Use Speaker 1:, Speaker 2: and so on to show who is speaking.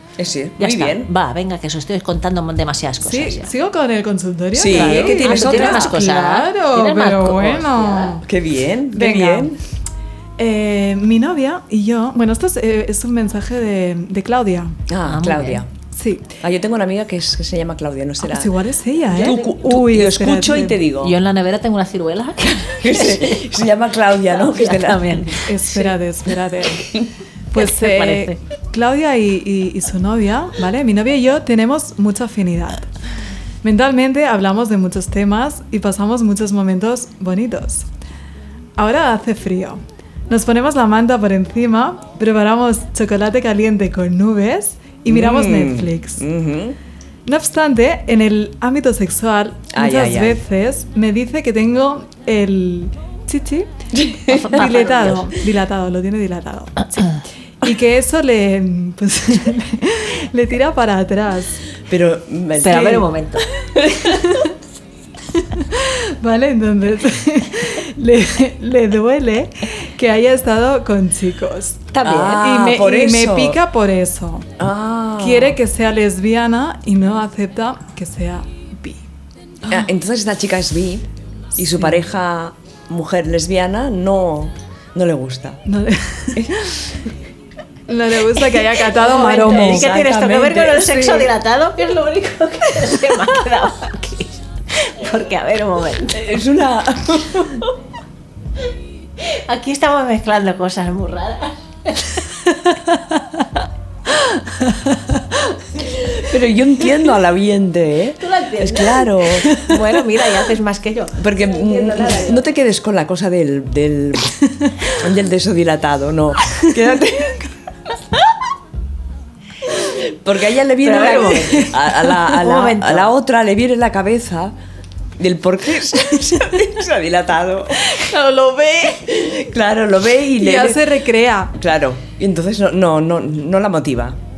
Speaker 1: Eh, sí,
Speaker 2: Ya
Speaker 1: muy
Speaker 2: está.
Speaker 1: bien.
Speaker 2: Va, venga, que os estoy contando demasiadas cosas.
Speaker 3: Sí,
Speaker 2: ya.
Speaker 3: sigo con el consultorio.
Speaker 1: Sí,
Speaker 3: claro.
Speaker 1: que tienes
Speaker 2: Ah, tú tienes
Speaker 1: otra.
Speaker 2: más cosas.
Speaker 3: Claro,
Speaker 2: Tienes más
Speaker 3: pero
Speaker 2: cosas.
Speaker 3: bueno.
Speaker 1: Qué bien, qué
Speaker 3: Venga.
Speaker 1: bien.
Speaker 3: Eh, mi novia y yo. Bueno, esto es, eh, es un mensaje de, de Claudia.
Speaker 2: Ah,
Speaker 1: Ah,
Speaker 2: muy
Speaker 1: Claudia.
Speaker 2: bien.
Speaker 3: Sí.
Speaker 1: Ah, yo tengo una amiga que, es- que se llama Claudia, no
Speaker 3: Ah,
Speaker 1: será.
Speaker 3: pues igual es ella, ¿eh?
Speaker 1: Tú, cu- tú-
Speaker 3: Uy,
Speaker 1: yo escucho
Speaker 3: espérate.
Speaker 1: y te digo.
Speaker 2: Yo en la nevera tengo una ciruela.
Speaker 1: que se, se llama Claudia, ¿no? Que es de la-
Speaker 2: También.
Speaker 3: Espérate, espérate. Pues
Speaker 2: te
Speaker 3: eh,
Speaker 2: parece?
Speaker 3: Claudia y, y- y su novia, ¿vale? Mi novia y yo tenemos mucha afinidad. Mentalmente hablamos de muchos temas y pasamos muchos momentos bonitos. Ahora hace frío. Nos ponemos la manta por encima, preparamos chocolate caliente con nubes y miramos
Speaker 1: Mm.
Speaker 3: Netflix.
Speaker 1: Ujú.
Speaker 3: No obstante, en el ámbito sexual,
Speaker 1: Ay,
Speaker 3: muchas
Speaker 1: ay, ay.
Speaker 3: veces me dice que tengo el chichi
Speaker 2: Pájaro
Speaker 3: dilatado, dilatado, lo tiene dilatado. sí. Y que eso le, pues, le, le tira para atrás,
Speaker 1: Pero, mm,
Speaker 2: Pero a
Speaker 1: sí.
Speaker 2: ver un momento.
Speaker 3: ¿vale? Entonces, le, le duele que haya estado con chicos.
Speaker 2: También.
Speaker 1: Ah,
Speaker 3: y me,
Speaker 1: por
Speaker 3: y me
Speaker 1: eso.
Speaker 3: pica por eso.
Speaker 1: Ah.
Speaker 3: Quiere que sea lesbiana y no acepta que sea bi.
Speaker 1: Ah, Entonces esta chica es bi y su pareja, mujer lesbiana, no, no le gusta.
Speaker 3: No le, no le gusta que haya catado
Speaker 2: Pero
Speaker 3: maromo.
Speaker 2: ¿Y qué tiene esto que ver con el
Speaker 1: Exactamente,
Speaker 2: sexo
Speaker 1: sí.
Speaker 2: dilatado? Que es lo único que se me ha quedado aquí. Porque, a ver, un momento.
Speaker 1: Es una...
Speaker 2: Aquí estamos mezclando cosas muy raras.
Speaker 1: Pero yo entiendo al oyente, ¿eh?
Speaker 2: Tú la entiendes.
Speaker 1: Es claro.
Speaker 2: Bueno, mira, ya haces más que yo.
Speaker 1: Porque mm, no te quedes con la cosa del, del, del deso dilatado, no. Quédate. Porque a ella le viene
Speaker 2: Pero a ver, un
Speaker 1: la-
Speaker 2: momento.
Speaker 1: a, a la, a
Speaker 2: Un
Speaker 1: la-
Speaker 2: momento.
Speaker 1: a la otra le viene en la cabeza del por qué se, se ha dilatado. Claro, lo ve. Claro, lo ve y,
Speaker 3: Y
Speaker 1: le...
Speaker 3: ya se recrea.
Speaker 1: Claro, y entonces no, no, no, no la motiva.